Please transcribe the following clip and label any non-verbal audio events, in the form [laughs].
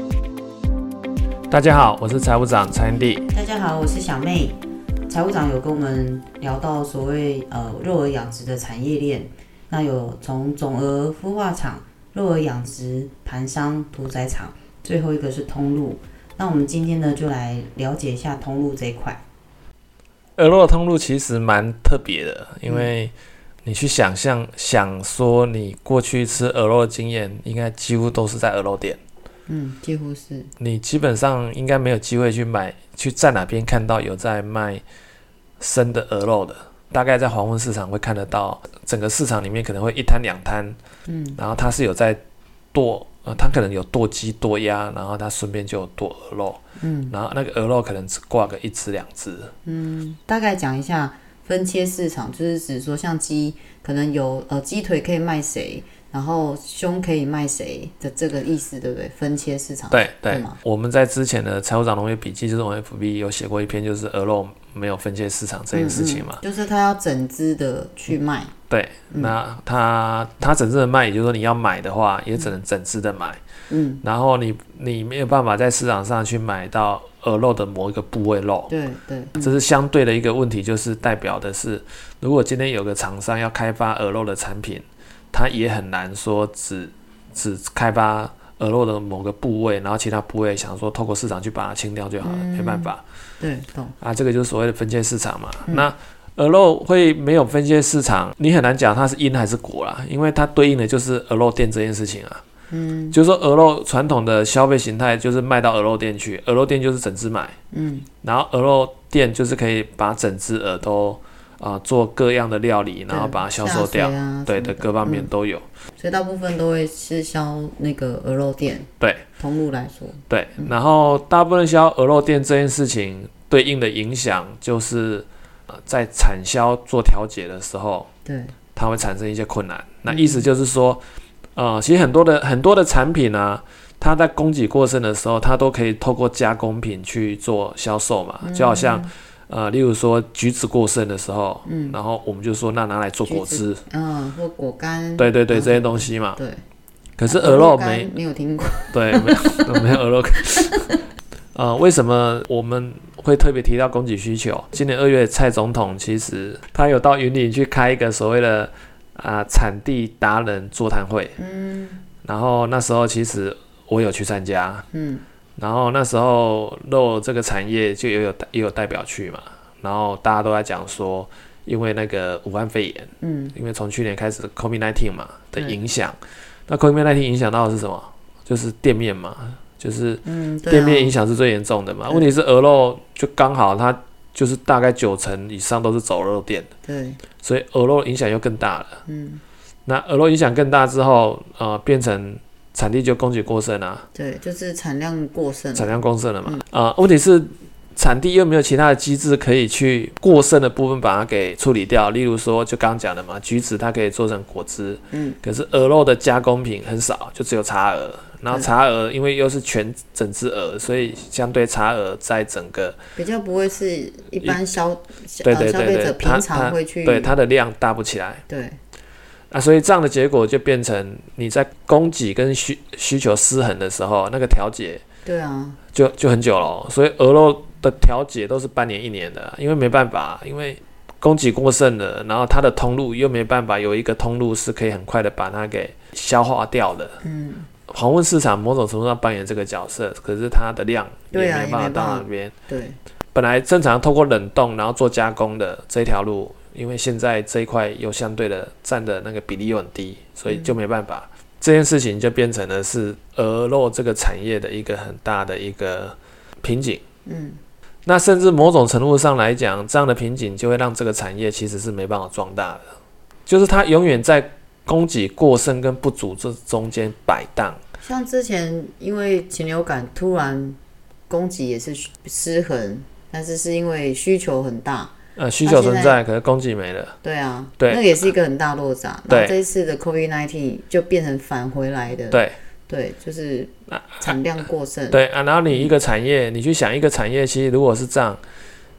大家好，我是财务长蔡恩弟。大家好，我是小妹。财务长有跟我们聊到所谓呃肉鹅养殖的产业链，那有从种鹅孵化场、肉鹅养殖、盘商、屠宰场，最后一个是通路。那我们今天呢，就来了解一下通路这一块。鹅肉的通路其实蛮特别的，因为你去想象，想说你过去吃鹅肉的经验，应该几乎都是在鹅肉店，嗯，几乎是你基本上应该没有机会去买，去在哪边看到有在卖生的鹅肉的。大概在黄昏市场会看得到，整个市场里面可能会一摊两摊，嗯，然后它是有在剁，呃，它可能有剁鸡、剁鸭，然后它顺便就有剁鹅肉，嗯，然后那个鹅肉可能只挂个一只两只，大概讲一下分切市场，就是指说像鸡，可能有呃鸡腿可以卖谁，然后胸可以卖谁的这个意思，对不对？分切市场，对对吗，我们在之前的财务长农业笔记，就是我们 FB 有写过一篇，就是鹅肉没有分界市场这件事情嘛。嗯嗯就是他要整只的去卖，对，嗯那它它整只的卖，也就是说你要买的话，也只能整只的买。嗯，然后你你没有办法在市场上去买到鹅肉的某一个部位肉，对对，这是相对的一个问题，就是代表的是，如果今天有个厂商要开发鹅肉的产品，它也很难说只只开发鹅肉的某个部位，然后其他部位想说透过市场去把它清掉就好了，没办法对，懂，啊，这个就是所谓的分界市场嘛。那鹅肉会没有分界市场，你很难讲它是因还是果啦，因为它对应的就是鹅肉店这件事情啊。嗯，就是说鹅肉传统的消费形态就是卖到鹅肉店去，鹅肉店就是整只买。嗯然后鹅肉店就是可以把整只鹅都啊、呃做各样的料理，然后把它销售掉，下水啊，对什么的，各方面都有。所以大部分都会是销那个鹅肉店，对，通路来说，对，然后大部分销鹅肉店这件事情对应的影响就是、呃在产销做调节的时候，对，它会产生一些困难。嗯那意思就是说，呃，其实很多的很多的产品啊，它在供给过剩的时候，它都可以透过加工品去做销售嘛，嗯就好像。呃，例如说橘子过剩的时候，嗯，然后我们就说那拿来做果汁，嗯，或果干，对对对，嗯这些东西嘛。对，啊可是鹅肉干没没有听过，对，没有没有鹅 [laughs] 肉。呃，为什么我们会特别提到供给需求？今年二月，蔡总统其实他有到云林去开一个所谓的啊、产地达人座谈会，嗯然后那时候其实我有去参加，嗯然后那时候肉这个产业就也有也有代表去嘛，然后大家都在讲说，因为那个武汉肺炎，嗯，因为从去年开始 COVID-19 嘛的对影响，那 COVID-19 影响到的是什么？就是店面嘛，就是嗯，对啊店面影响是最严重的嘛。对问题是鹅肉就刚好它就是大概九成以上都是走肉店，对，所以鹅肉影响又更大了。嗯，那鹅肉影响更大之后，呃，变成产地就供给过剩啊，对，就是产量过剩，产量过剩了嘛。嗯啊、问题是产地又没有其他的机制可以去过剩的部分把它给处理掉。例如说，就刚刚讲的嘛，橘子它可以做成果汁，嗯，可是鹅肉的加工品很少，就只有茶鹅。然后茶鹅因为又是全整只鹅，所以相对茶鹅在整个比较不会是一般消消对呃对消对费对者它平它常会去对它的量搭不起来。对啊，所以这样的结果就变成你在供给跟需需求失衡的时候，那个调节对啊，就就很久了哦、所以鹅肉的调节都是半年一年的，因为没办法，因为供给过剩了，然后它的通路又没办法有一个通路是可以很快的把它给消化掉的。嗯，黄昏市场某种程度上扮演这个角色，可是它的量也对啊也没办法没到办法那边。对，本来正常透过冷冻然后做加工的这条路，因为现在这一块又相对的占的那个比例又很低，所以就没办法。这件事情就变成了是鹅肉这个产业的一个很大的一个瓶颈。嗯，那甚至某种程度上来讲，这样的瓶颈就会让这个产业其实是没办法壮大的，就是它永远在供给过剩跟不足这中间摆荡。像之前因为禽流感突然供给也是失失衡，但是是因为需求很大，呃，需求那现在存在，可是供给没了。对啊，对那个也是一个很大落差。对那这一次的 COVID nineteen 就变成返回来的，对，对，就是产量过剩，对啊，然后你一个产业，你去想一个产业，其实如果是这样，